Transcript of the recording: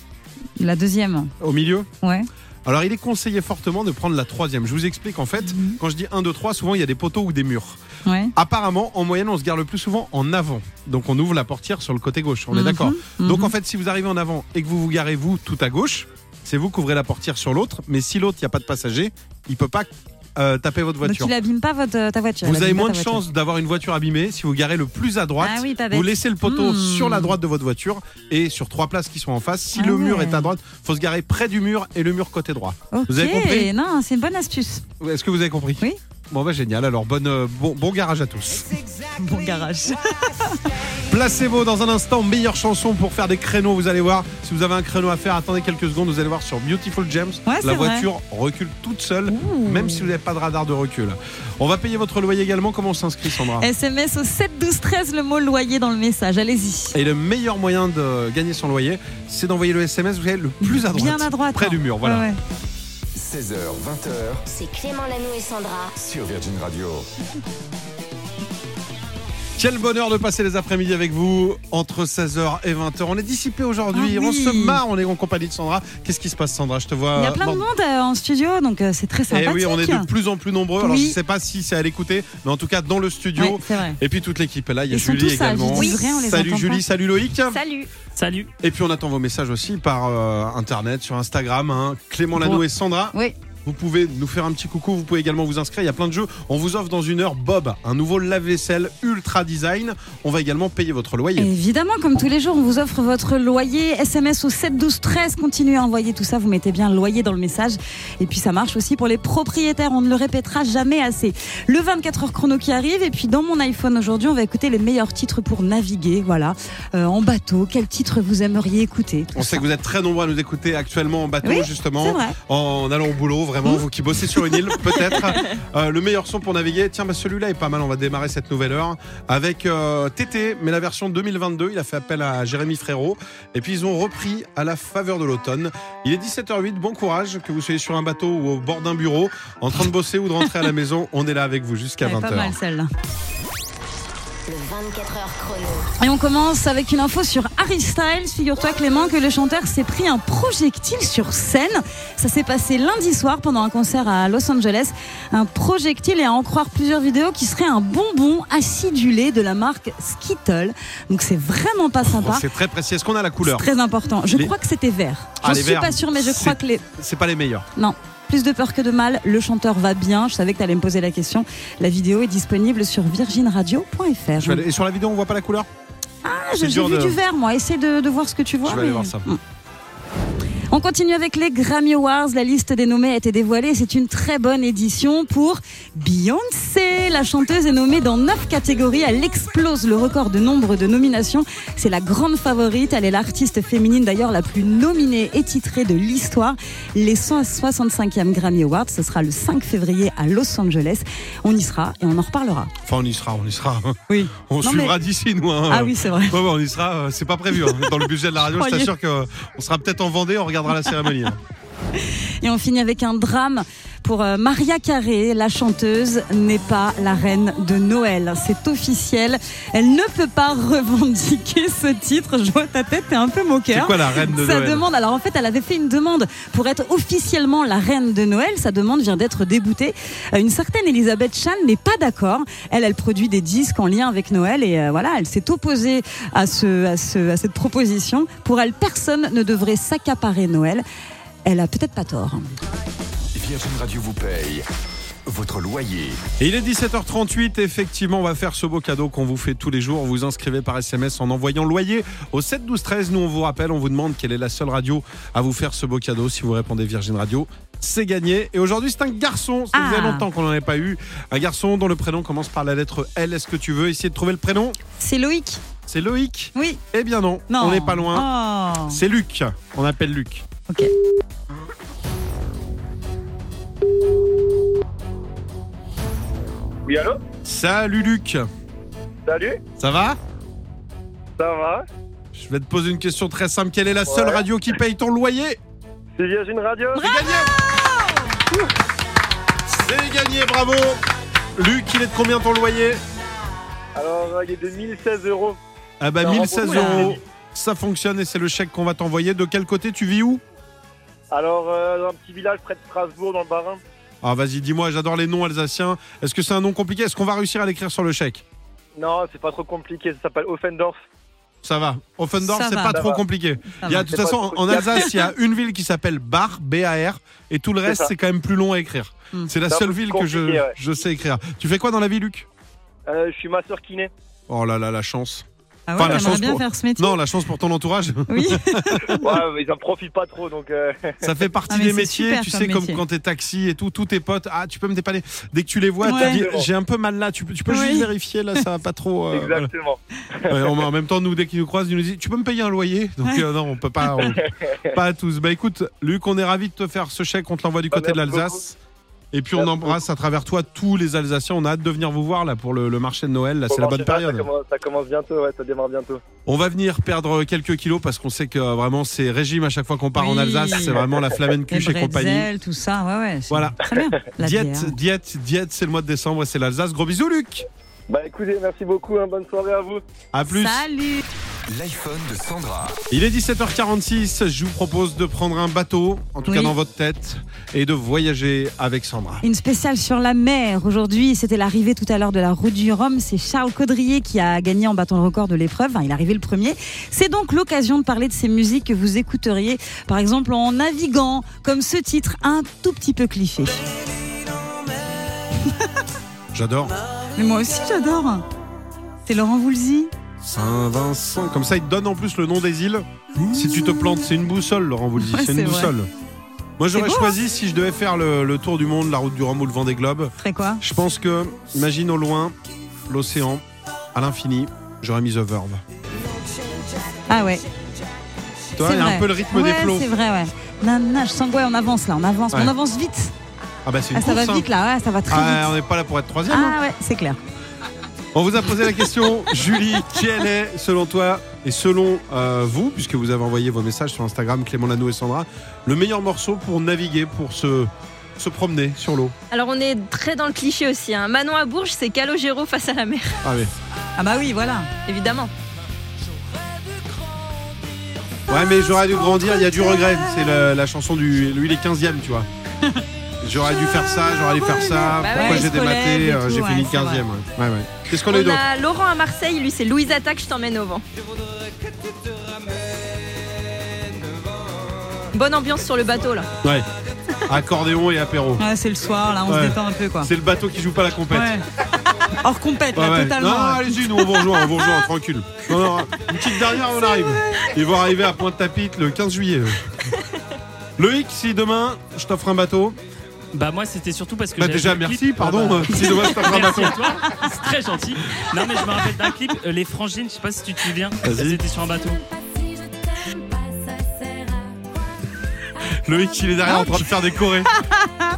La deuxième. Au milieu? Ouais. Alors il est conseillé fortement de prendre la troisième. Je vous explique en fait, Mhm. quand je dis 1, 2, 3, souvent il y a des poteaux ou des murs. Ouais. Apparemment, en moyenne, on se gare le plus souvent en avant. Donc on ouvre la portière sur le côté gauche, on est Mhm, d'accord Donc mhm. en fait, si vous arrivez en avant et que vous vous garez vous tout à gauche, c'est vous qui ouvrez la portière sur l'autre. Mais si l'autre, il n'y a pas de passager, il peut pas euh, taper votre Donc voiture. tu l'abîmes pas votre, ta voiture. Vous avez moins de chances d'avoir une voiture abîmée si vous garez le plus à droite. Ah oui, pas vous laissez le poteau Hmm. sur la droite de votre voiture et sur trois places qui sont en face. Si Ah le mur est à droite, faut se garer près du mur et le mur côté droit. Vous avez compris? Non, c'est une bonne astuce. Est-ce que vous avez compris? Oui. Bon bah génial. Alors bonne, euh, bon, bon garage à tous. Bon garage. Placebo dans un instant, meilleure chanson pour faire des créneaux, vous allez voir. Si vous avez un créneau à faire, attendez quelques secondes, vous allez voir sur Beautiful James. Ouais, c'est la vrai. voiture recule toute seule, même si vous n'avez pas de radar de recul. On va payer votre loyer également. Comment on s'inscrit, Sandra SMS au 7 12 13 le mot loyer dans le message. Allez-y. Et le meilleur moyen de gagner son loyer, c'est d'envoyer le SMS, vous savez, le plus à droite. Bien à droite. Près hein. du mur, voilà. Ouais, ouais. 16h, 20h. C'est Clément Lanoux et Sandra. Sur Virgin Radio. Quel bonheur de passer les après-midi avec vous entre 16h et 20h. On est dissipé aujourd'hui, Ah oui. on se marre, on est en compagnie de Sandra. Qu'est-ce qui se passe, Sandra? Je te vois. Il y a plein de bord- monde euh, en studio, donc euh, c'est très Eh sympathique. oui, on est de plus en plus nombreux. Alors je sais pas si c'est à l'écouter, mais en tout cas dans le studio. Ouais, c'est vrai. Et puis toute l'équipe est là. Il y a Ils Julie également. salut Julie, pas. salut Loïc. Salut. Salut. Et puis on attend vos messages aussi par euh, internet, sur Instagram. hein. Clément Lano et Sandra. Oui. Vous pouvez nous faire un petit coucou, vous pouvez également vous inscrire, il y a plein de jeux. On vous offre dans une heure Bob, un nouveau lave-vaisselle ultra design. On va également payer votre loyer. Évidemment, comme tous les jours, on vous offre votre loyer. SMS au 7 12 13. Continuez à envoyer tout ça. Vous mettez bien loyer dans le message. Et puis ça marche aussi pour les propriétaires. On ne le répétera jamais assez. Le 24 heures chrono qui arrive. Et puis dans mon iPhone aujourd'hui, on va écouter les meilleurs titres pour naviguer. Voilà, Euh, en bateau. Quel titre vous aimeriez écouter? On ça. sait que vous êtes très nombreux à nous écouter actuellement en bateau, Oui, justement, en allant au boulot, vraiment, vous qui bossez sur une île, peut-être. Euh, le meilleur son pour naviguer, tiens, bah, celui-là est pas mal, on va démarrer cette nouvelle heure avec euh, TT, mais la version 2022, il a fait appel à Jérémy Frérot, et puis ils ont repris à la faveur de l'automne. Il est 17h08, bon courage, que vous soyez sur un bateau ou au bord d'un bureau, en train de bosser ou de rentrer à la maison, on est là avec vous jusqu'à Elle est 20h. pas mal celle-là. Le 24 heures chrono. Et on commence avec une info sur Harry Styles. Figure-toi Clément que le chanteur s'est pris un projectile sur scène. Ça s'est passé lundi soir pendant un concert à Los Angeles. Un projectile et à en croire plusieurs vidéos qui serait un bonbon acidulé de la marque Skittle. Donc c'est vraiment pas Bon, sympa. C'est très précis, est-ce qu'on a la C'est couleur très important. Je Les- crois que c'était vert. Ah, J'en les suis verts. pas sûre mais je crois que les... C'est pas les meilleurs. Non. Plus de peur que de mal, le chanteur va bien. Je savais que tu allais me poser la question. La vidéo est disponible sur virginradio.fr. Et sur la vidéo, on voit pas la couleur? Ah, j'ai vu de- du vert, moi. Essaie de, de voir ce que tu vois. Je vais aller mais- voir ça. Mm. On continue avec les Grammy Awards. La liste des nommés a été dévoilée. C'est une très bonne édition pour Beyoncé. La chanteuse est nommée dans 9 catégories. Elle explose le record de nombre de nominations. C'est la grande favorite. Elle est l'artiste féminine d'ailleurs la plus nominée et titrée de l'histoire. Les 165e Grammy Awards, ce sera le 5 février à Los Angeles. On y sera et on en reparlera. Enfin, on y sera, on y sera. Oui. On Non, suivra mais- d'ici, nous. hein. Ah oui, c'est vrai. Ouais, ouais, on y sera, euh, c'est pas prévu. hein. Dans le budget de la radio, je t'assure qu'on sera peut-être en Vendée, on hein. Et on finit avec un drame pour euh, Maria Carré. La chanteuse n'est pas la reine de Noël. C'est officiel. Elle ne peut pas revendiquer ce titre. Je vois ta tête, t'es un peu C'est moqueur. quoi la reine de Sa Noël demande, alors en fait, elle avait fait une demande pour être officiellement la reine de Noël. Sa demande vient d'être déboutée. Euh, Une certaine Elisabeth Chan n'est pas d'accord. Elle, elle produit des disques en lien avec Noël et euh, voilà, elle s'est opposée à, ce, à, ce, à cette proposition. Pour elle, personne ne devrait s'accaparer Noël. Elle a peut-être pas tort. Virgin Radio vous paye votre loyer. Et il est 17h38, effectivement, on va faire ce beau cadeau qu'on vous fait tous les jours. Vous inscrivez par SMS en envoyant loyer au 7 12 13. Nous, on vous rappelle, on vous demande quelle est la seule radio à vous faire ce beau cadeau. Si vous répondez Virgin Radio, c'est gagné. Et aujourd'hui, c'est un garçon. Ça faisait Ah. longtemps qu'on n'en avait pas eu. Un garçon dont le prénom commence par la lettre L. Est-ce que tu veux essayer de trouver le prénom? C'est Loïc. C'est Loïc? Oui. Eh bien non, Non. on n'est pas loin. Oh. C'est Luc. On appelle Luc. Ok. Oui, allô Salut Luc. Salut, Ça va ça va Je vais te poser une question très simple. Quelle est la seule Ouais. radio qui paye ton loyer C'est Virgin Radio C'est gagné C'est gagné, bravo Luc, il est de combien ton loyer Alors, il est de 1016 euros. Ah bah Ça 1016 rembourse. euros. Ça fonctionne et c'est le chèque qu'on va t'envoyer. De quel côté tu vis où Alors, euh, dans un petit village près de Strasbourg, dans le Bas-Rhin. Ah vas-y, dis-moi, j'adore les noms alsaciens. Est-ce que c'est un nom compliqué? Est-ce qu'on va réussir à l'écrire sur le chèque? Non, c'est pas trop compliqué, ça s'appelle Offendorf. Ça va. Offendorf, c'est pas Ça trop va. compliqué. Ça Il y a, de toute façon, trop en. Alsace, il y a une ville qui s'appelle Bar, B-A-R, et tout le reste, c'est quand même plus long à écrire. Hmm. C'est la seule ville que je, compliqué, ouais. je sais écrire. Tu fais quoi dans la vie, Luc? Euh, je suis masseur kiné. Oh là là, la chance. Ah Enfin, ouais, la j'aimerais chance bien pour- faire ce métier. Non, la chance pour ton entourage. Oui. Ouais, ils en profitent pas trop, donc... euh, Ça fait partie Ah, des métiers, tu comme sais, comme métier. quand t'es taxi et tout, tous tes potes. Ah, tu peux me dépanner. Dès que tu les vois, Ouais. Exactement. j'ai un peu mal là. Tu peux, tu peux Oui. juste vérifier là, ça va pas trop. euh, voilà. Exactement. Ouais, en même temps, nous, dès qu'ils nous croisent, ils nous disent, tu peux me payer un loyer? Donc Ouais. euh, non, on peut pas, on- pas à tous. Bah écoute, Luc, on est ravis de te faire ce chèque. On te l'envoie du Bah, côté de l'Alsace. Et puis on embrasse à travers toi tous les Alsaciens. On a hâte de venir vous voir là pour le, le marché de Noël. Là, c'est la Bon, bonne pas, période. Ça commence, ça commence bientôt, ouais, ça démarre bientôt. On va venir perdre quelques kilos parce qu'on sait que euh, vraiment c'est régime à chaque fois qu'on part en. Alsace. C'est vraiment la flamencuche et compagnie. tout ça, ouais, ouais. c'est Voilà. Très bien. La diète, diète, diète, c'est le mois de décembre et c'est l'Alsace. Gros bisous, Luc. Bah écoutez, merci beaucoup, hein, bonne soirée à vous. À plus. Salut L'iPhone de Sandra. Il est 17h46. Je vous propose de prendre un bateau, en tout Oui. cas dans votre tête, et de voyager avec Sandra. Une spéciale sur la mer. Aujourd'hui, c'était l'arrivée tout à l'heure de la route du Rhum. C'est Charles Caudrier qui a gagné en battant le record de l'épreuve. Enfin, il est arrivé le premier. C'est donc l'occasion de parler de ces musiques que vous écouteriez, par exemple, en naviguant, comme ce titre, un tout petit peu cliché. J'adore. Mais moi aussi, j'adore. C'est Laurent Voulzy. Saint-Vincent. Comme ça, il te donne en plus le nom des îles. Si tu te plantes, c'est une boussole, Laurent vous le dit. Ouais, c'est une vrai. boussole. Moi, j'aurais beau, hein choisi, si je devais faire le, le tour du monde, la route du Rhum ou le Vendée Globe, Ferait quoi je pense que, imagine au loin, l'océan, à l'infini, j'aurais mis The Verve. Ah ouais. Toi, il y a vrai. un peu le rythme ouais, des flots. C'est vrai, ouais. Nana, je sens que ouais, on avance là, on avance. Ouais. On avance vite. Ah bah c'est une Ah, ça va hein. vite là, ouais, ça va très Ah, vite. on n'est pas là pour être troisième. hein. Ah ouais, c'est clair. On vous a posé la question, Julie, qui elle est selon toi et selon euh, vous, puisque vous avez envoyé vos messages sur Instagram, Clément Lano et Sandra, le meilleur morceau pour naviguer, pour se, se promener sur l'eau? Alors on est très dans le cliché aussi. Hein. Manon à Bourges, c'est Calogero face à la mer, Ah oui. Ah bah oui, voilà. évidemment. Ouais, mais j'aurais dû grandir, il y a du regret. C'est la, la chanson du. Lui, il est 15ème, tu vois. J'aurais dû faire ça, j'aurais dû faire ça. Bah Pourquoi ouais, j'ai dématé euh, J'ai ouais, fini c'est 15ème. vrai. Ouais. Ouais, ouais. Qu'est-ce qu'on a eu On d'autre a Laurent à Marseille, lui c'est Louise Attaque, je t'emmène au vent. Bonne ambiance sur le bateau là. Ouais. Accordéon et apéro. Ouais, c'est le soir, là, on Ouais. se détend un peu quoi. C'est le bateau qui joue pas la compète. Ouais. Hors compète, Ouais, là, ouais. totalement. Non, allez-y, nous on vous rejoint, on vous rejoint, tranquille. Non, non, une petite dernière, on arrive. Ils vont arriver à Pointe-à-Pitre le 15 juillet. eux. Loïc, si demain je t'offre un bateau, Bah moi c'était surtout parce que bah déjà merci, clip. pardon. Ah bah. Si demain je t'offre un Merci bateau. à toi, c'est très gentil. Non mais je me rappelle d'un clip, euh, les frangines, je sais pas si tu te souviens, étaient sur un bateau. Loïc, il est derrière en train de faire des chorés.